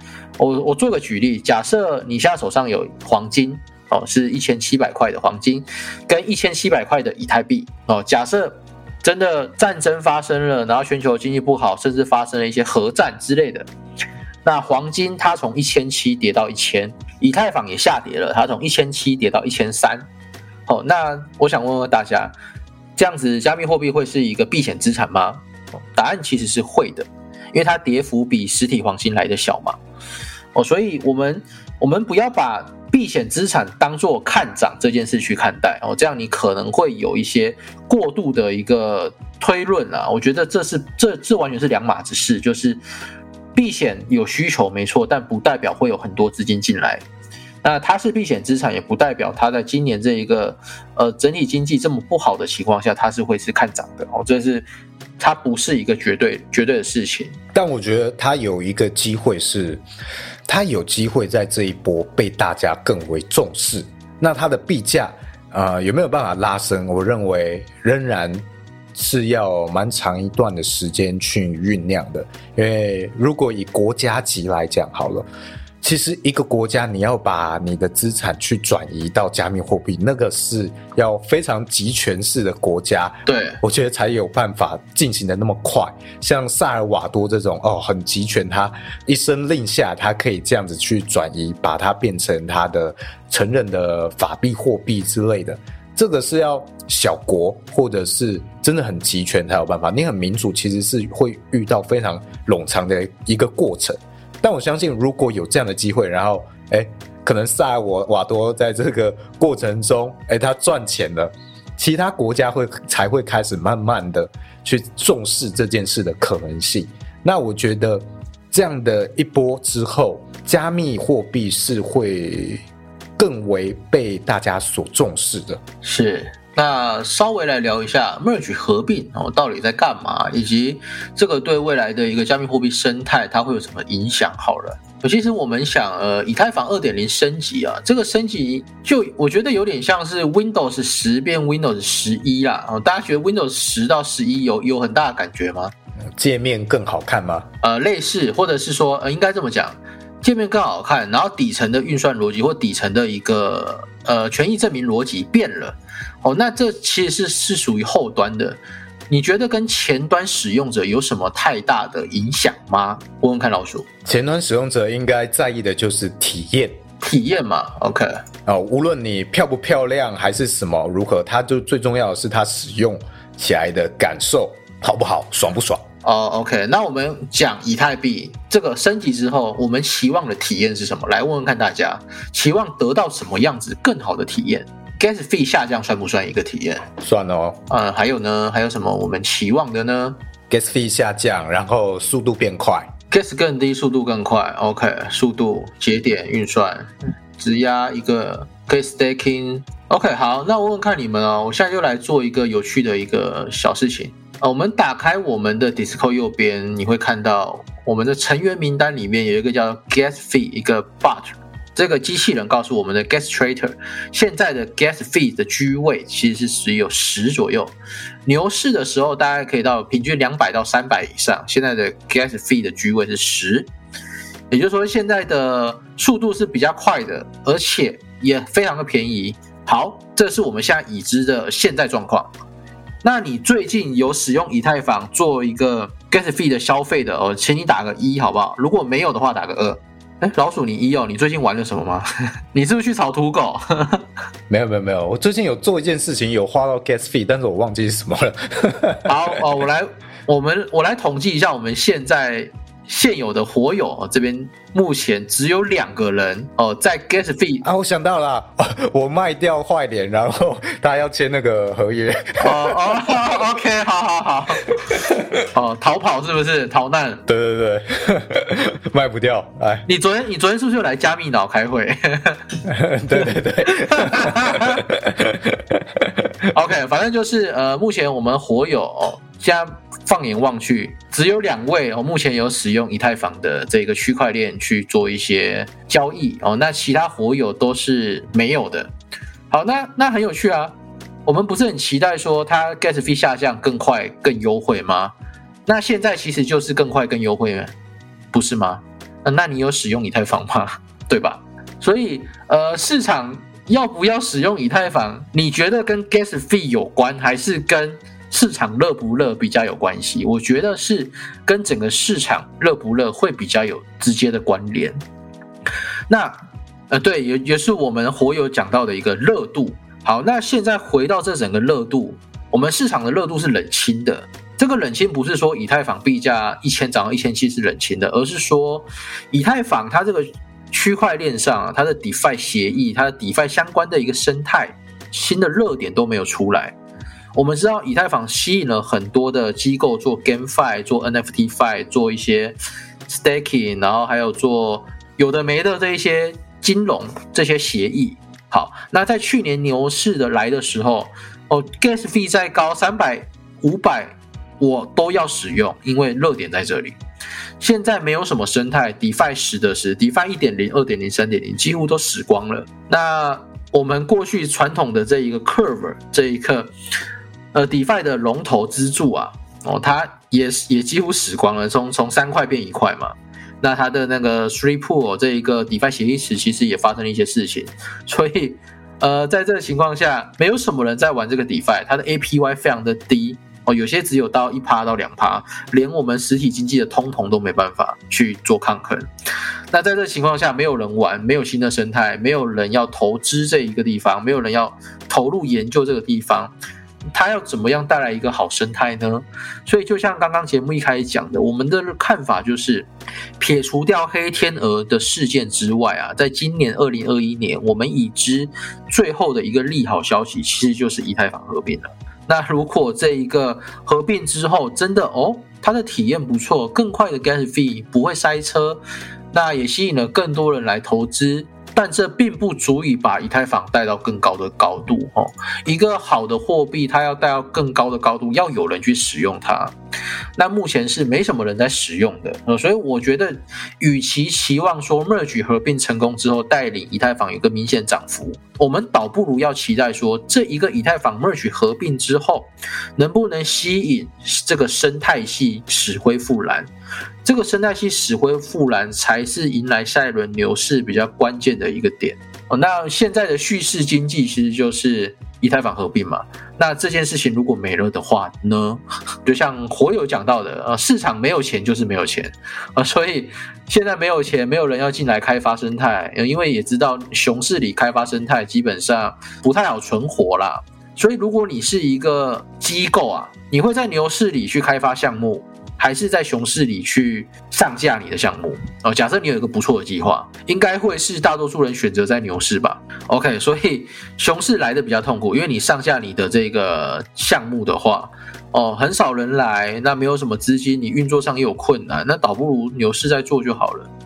我我做个举例，假设你现在手上有黄金。哦，是一千七百块的黄金，跟一千七百块的以太币。哦，假设真的战争发生了，然后全球经济不好，甚至发生了一些核战之类的，那黄金它从一千七跌到一千，以太坊也下跌了，它从一千七跌到一千三。哦，那我想问问大家，这样子加密货币会是一个避险资产吗？答案其实是会的，因为它跌幅比实体黄金来的小嘛。哦，所以我们我们不要把避险资产当做看涨这件事去看待哦，这样你可能会有一些过度的一个推论啊。我觉得这是这这完全是两码子事，就是避险有需求没错，但不代表会有很多资金进来。那它是避险资产，也不代表它在今年这一个呃整体经济这么不好的情况下，它是会是看涨的哦。这是它不是一个绝对绝对的事情。但我觉得它有一个机会是。它有机会在这一波被大家更为重视，那它的币价啊有没有办法拉升？我认为仍然是要蛮长一段的时间去酝酿的，因为如果以国家级来讲好了。其实一个国家，你要把你的资产去转移到加密货币，那个是要非常集权式的国家，对我觉得才有办法进行的那么快。像萨尔瓦多这种哦，很集权，他一声令下，他可以这样子去转移，把它变成他的承认的法币货币之类的。这个是要小国或者是真的很集权才有办法。你很民主，其实是会遇到非常冗长的一个过程。但我相信，如果有这样的机会，然后，哎，可能萨尔瓦多在这个过程中，哎，他赚钱了，其他国家会才会开始慢慢的去重视这件事的可能性。那我觉得，这样的一波之后，加密货币是会更为被大家所重视的。是。那稍微来聊一下 merge 合并哦，到底在干嘛，以及这个对未来的一个加密货币生态它会有什么影响？好了，其实我们想，呃，以太坊二点零升级啊，这个升级就我觉得有点像是 Windows 十变 Windows 十一啦。哦，大家觉得 Windows 十到十一有有很大的感觉吗？界面更好看吗？呃，类似，或者是说，呃，应该这么讲，界面更好看，然后底层的运算逻辑或底层的一个呃权益证明逻辑变了。哦，那这其实是是属于后端的，你觉得跟前端使用者有什么太大的影响吗？问问看老鼠。前端使用者应该在意的就是体验，体验嘛，OK。啊，无论你漂不漂亮还是什么如何，它就最重要的是它使用起来的感受好不好，爽不爽？哦，OK。那我们讲以太币这个升级之后，我们期望的体验是什么？来问问看大家，期望得到什么样子更好的体验？gas fee 下降算不算一个体验？算哦。呃，还有呢？还有什么我们期望的呢？gas fee 下降，然后速度变快，gas 更低，速度更快。OK，速度节点运算，质押一个 gas staking。OK，好，那我问看你们哦。我现在就来做一个有趣的一个小事情啊。我们打开我们的 Discord 右边，你会看到我们的成员名单里面有一个叫 gas fee 一个 bot。这个机器人告诉我们的 gas trader，现在的 gas fee 的居位其实是只有十左右。牛市的时候，大概可以到平均两百到三百以上。现在的 gas fee 的居位是十，也就是说现在的速度是比较快的，而且也非常的便宜。好，这是我们现在已知的现在状况。那你最近有使用以太坊做一个 gas fee 的消费的哦，请你打个一好不好？如果没有的话，打个二。哎，老鼠，你一哦，你最近玩了什么吗？你是不是去炒土狗？没有没有没有，我最近有做一件事情，有花到 gas fee，但是我忘记是什么了。好哦，我来，我们我来统计一下我们现在。现有的火友这边目前只有两个人哦，在 gas fee 啊，我想到了，我卖掉坏脸，然后他要签那个合约。哦哦，OK，好好好，哦，逃跑是不是逃难？对对对，卖不掉。哎，你昨天你昨天是不是又来加密岛开会？对 对对。OK，反正就是呃，目前我们火友现在。放眼望去，只有两位哦，目前有使用以太坊的这个区块链去做一些交易哦，那其他火友都是没有的。好，那那很有趣啊，我们不是很期待说它 gas fee 下降更快更优惠吗？那现在其实就是更快更优惠了，不是吗？那你有使用以太坊吗？对吧？所以呃，市场要不要使用以太坊？你觉得跟 gas fee 有关，还是跟？市场热不热比较有关系，我觉得是跟整个市场热不热会比较有直接的关联。那呃，对，也也是我们火友讲到的一个热度。好，那现在回到这整个热度，我们市场的热度是冷清的。这个冷清不是说以太坊币价一千涨到一千七是冷清的，而是说以太坊它这个区块链上它的 DeFi 协议、它的 DeFi 相关的一个生态、新的热点都没有出来。我们知道以太坊吸引了很多的机构做 GameFi、做 NFTFi、做一些 Staking，然后还有做有的没的这一些金融这些协议。好，那在去年牛市的来的时候，哦，Gas fee 再高三百、五百，我都要使用，因为热点在这里。现在没有什么生态，DeFi 死的是 DeFi 一点零、二点零、三点零，几乎都死光了。那我们过去传统的这一个 Curve 这一刻。呃，DeFi 的龙头支柱啊，哦，它也也几乎死光了，从从三块变一块嘛。那它的那个 Three Pool 这一个 DeFi 协议池其实也发生了一些事情，所以呃，在这个情况下，没有什么人在玩这个 DeFi，它的 APY 非常的低有些只有到一趴到两趴，连我们实体经济的通膨都没办法去做抗衡。那在这情况下，没有人玩，没有新的生态，没有人要投资这一个地方，没有人要投入研究这个地方。它要怎么样带来一个好生态呢？所以就像刚刚节目一开始讲的，我们的看法就是，撇除掉黑天鹅的事件之外啊，在今年二零二一年，我们已知最后的一个利好消息，其实就是以太坊合并了。那如果这一个合并之后真的哦，它的体验不错，更快的 gas fee 不会塞车，那也吸引了更多人来投资。但这并不足以把以太坊带到更高的高度哦。一个好的货币，它要带到更高的高度，要有人去使用它。那目前是没什么人在使用的，呃，所以我觉得，与其期望说 Merge 合并成功之后带领以太坊有个明显涨幅，我们倒不如要期待说，这一个以太坊 Merge 合并之后，能不能吸引这个生态系死灰复燃？这个生态系死灰复燃，才是迎来下一轮牛市比较关键的一个点哦。那现在的叙事经济其实就是以太坊合并嘛。那这件事情如果没了的话呢？就像火友讲到的，呃，市场没有钱就是没有钱啊，所以现在没有钱，没有人要进来开发生态，因为也知道熊市里开发生态基本上不太好存活啦。所以如果你是一个机构啊，你会在牛市里去开发项目。还是在熊市里去上架你的项目哦。假设你有一个不错的计划，应该会是大多数人选择在牛市吧。OK，所以熊市来的比较痛苦，因为你上架你的这个项目的话，哦，很少人来，那没有什么资金，你运作上也有困难，那倒不如牛市再做就好了。